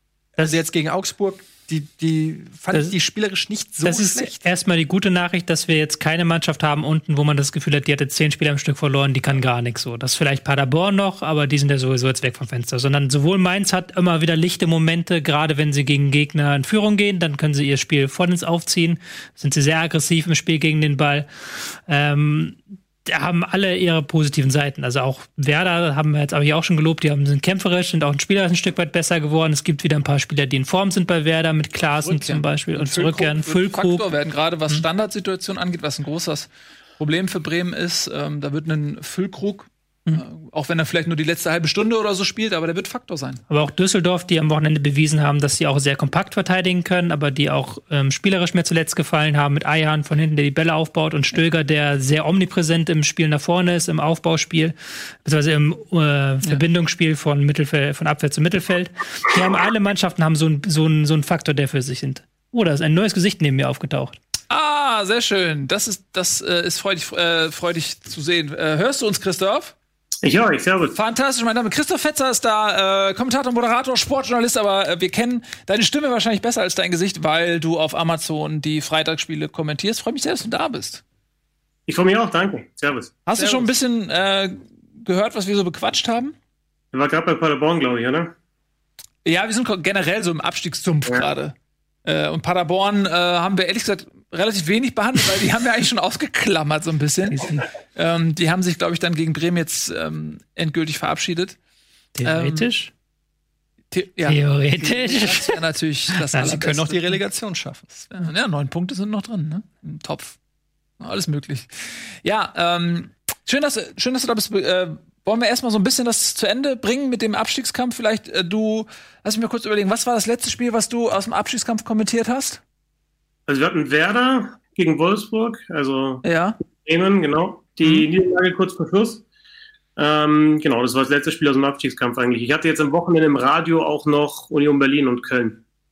also jetzt gegen Augsburg, die, die fand Das- ich die spielerisch nicht so das ist schlecht. erstmal die gute Nachricht, dass wir jetzt keine Mannschaft haben unten, wo man das Gefühl hat, die hat jetzt zehn Spiele am Stück verloren, die kann gar nichts so. Das ist vielleicht Paderborn noch, aber die sind ja sowieso jetzt weg vom Fenster. Sondern sowohl Mainz hat immer wieder lichte Momente, gerade wenn sie gegen Gegner in Führung gehen, dann können sie ihr Spiel vollends aufziehen, sind sie sehr aggressiv im Spiel gegen den Ball. Ähm, haben alle ihre positiven Seiten. Also auch Werder haben wir jetzt aber hier auch schon gelobt, die haben, sind kämpferisch, sind auch ein Spieler ein Stück weit besser geworden. Es gibt wieder ein paar Spieler, die in Form sind bei Werder, mit Klaassen zum Beispiel und zurückkehren. Füllkrug. Füllkrug. Faktor werden, gerade was Standardsituationen angeht, was ein großes Problem für Bremen ist. Ähm, da wird ein Füllkrug, äh, auch wenn er vielleicht nur die letzte halbe Stunde oder so spielt, aber der wird Faktor sein. Aber auch Düsseldorf, die am Wochenende bewiesen haben, dass sie auch sehr kompakt verteidigen können, aber die auch ähm, spielerisch mir zuletzt gefallen haben, mit Eihan von hinten, der die Bälle aufbaut und Stöger, der sehr omnipräsent im Spiel nach vorne ist, im Aufbauspiel, beziehungsweise im äh, Verbindungsspiel von, Mittelfeld, von Abwehr zu Mittelfeld. Die haben alle Mannschaften haben so einen so einen- so einen Faktor, der für sich sind. Oh, da ist ein neues Gesicht neben mir aufgetaucht. Ah, sehr schön. Das ist, das äh, ist freudig, äh, freudig zu sehen. Äh, hörst du uns, Christoph? Ich höre euch, servus. Fantastisch, mein Name Christoph Fetzer ist da, äh, Kommentator, Moderator, Sportjournalist, aber äh, wir kennen deine Stimme wahrscheinlich besser als dein Gesicht, weil du auf Amazon die Freitagsspiele kommentierst. Freue mich sehr, dass du da bist. Ich freue mich auch, danke. Servus. Hast du schon ein bisschen äh, gehört, was wir so bequatscht haben? Wir war gerade bei Paderborn, glaube ich, oder? Ja, wir sind generell so im Abstiegssumpf gerade. Äh, und Paderborn äh, haben wir ehrlich gesagt relativ wenig behandelt, weil die haben wir eigentlich schon ausgeklammert so ein bisschen. ähm, die haben sich, glaube ich, dann gegen Bremen jetzt ähm, endgültig verabschiedet. Theoretisch. The ja. Theoretisch. Das wäre natürlich das Ja, Sie können auch die. Relegation schaffen. Ja, neun Punkte sind noch drin, ne? Im Topf. Alles möglich. Ja, ähm, schön, dass, schön, dass du da bist. Äh, wollen wir erstmal so ein bisschen das zu Ende bringen mit dem Abstiegskampf? Vielleicht äh, du, lass mich mal kurz überlegen, was war das letzte Spiel, was du aus dem Abstiegskampf kommentiert hast? Also wir hatten Werder gegen Wolfsburg, also Ja. Bremen, genau. Die Niederlage kurz vor Schluss. Ähm, genau, das war das letzte Spiel aus dem Abstiegskampf eigentlich. Ich hatte jetzt am Wochenende im Radio auch noch Union Berlin und Köln.